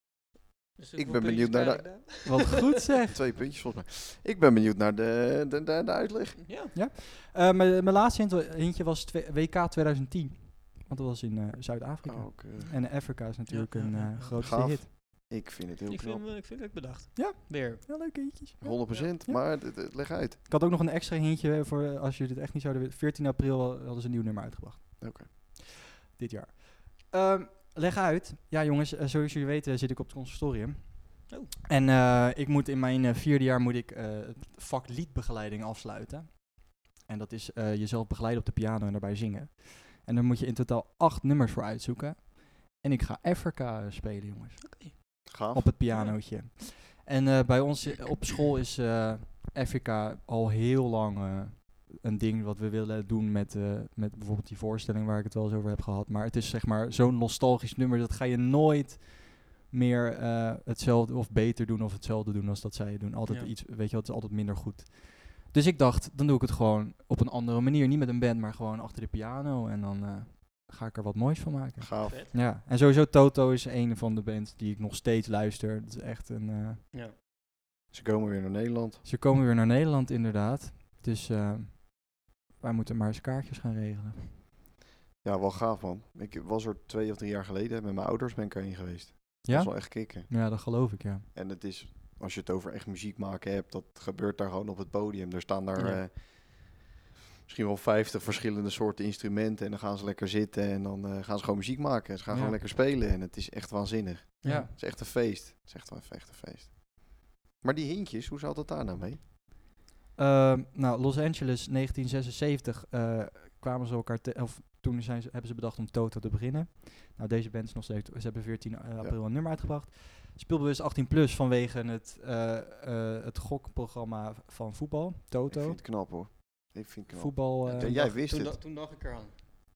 dus Ik hoeveel ben benieuwd puntjes naar krijg ik wat goed zeg. Twee puntjes volgens mij. Ik ben benieuwd naar de, de, de, de uitleg. daar? Ja. Eh, mijn mijn laatste hint, hintje was twe- WK 2010. Want dat was in eh, Zuid-Afrika. Oh, keurig. En Afrika is natuurlijk Ja, ja, een ja, eh, ja. grootste Gaaf. hit. Ik vind het heel Ik vind, knap. 100%. hem, eh, ik vind het leuk bedacht. Ja. Weer. Ja, leuke hintjes. Ja. Ja. Maar d- d- leg uit. Ik had ook nog een extra hintje eh, voor eh, als jullie dit echt niet zouden weten. 14 april hadden ze een nieuw nummer uitgebracht. Oké. Dit jaar. Ehm, leg uit. Ja jongens, eh, zoals jullie weten zit ik op het conservatorium. Oh. En eh, ik moet in mijn eh, vierde jaar moet ik eh, het vak liedbegeleiding afsluiten. En dat is eh, jezelf begeleiden op de piano en daarbij zingen. En daar moet je in totaal acht nummers voor uitzoeken. En ik ga Afrika spelen, jongens. Gaaf. Op het pianootje. En eh, bij ons i- op school is eh Afrika al heel lang eh, een ding wat we willen doen met, eh, met bijvoorbeeld die voorstelling waar ik het wel eens over heb gehad. Maar het is zeg maar zo'n nostalgisch nummer dat ga je nooit meer eh, hetzelfde of beter doen of hetzelfde doen als dat zij het doen. Altijd Ja. iets, weet je, wel, het is altijd minder goed. Dus ik dacht, dan doe ik het gewoon op een andere manier. Niet met een band, maar gewoon achter de piano. En dan eh, ga ik er wat moois van maken. Gaaf. Vet. Ja, en sowieso Toto is een van de bands die ik nog steeds luister. Het is echt een, eh, Ja. Ze komen weer naar Nederland. ze komen weer naar Nederland inderdaad. Dus eh, wij moeten maar eens kaartjes gaan regelen. Ja, wel gaaf man. Ik was er twee of drie jaar geleden met mijn ouders ben ik erheen geweest. Dat Ja? is wel echt kicken. Ja, dat geloof ik, ja. En het is, als je het over echt muziek maken hebt, dat gebeurt daar gewoon op het podium. Er staan daar Ja. eh, misschien wel 50 verschillende soorten instrumenten. En dan gaan ze lekker zitten en dan eh, gaan ze gewoon muziek maken. Ze gaan Ja. gewoon lekker spelen en het is echt waanzinnig. Ja. Het is echt een feest. Het is echt wel echt een feest. Maar die hintjes, hoe zat dat daar nou mee? Ehm, nou, Los Angeles 1976 eh, kwamen ze elkaar te- of toen zijn ze, hebben ze bedacht om Toto te beginnen. Nou, deze band is nog steeds, ze hebben 14 april een nummer uitgebracht. Speelbewust 18 plus vanwege het, eh, eh, het gokprogramma van voetbal, Ik vind Toto. het knap hoor. Ik vind het knap. Voetbal. eh, Ja, jij wist toen, het. da- toen dacht ik eraan.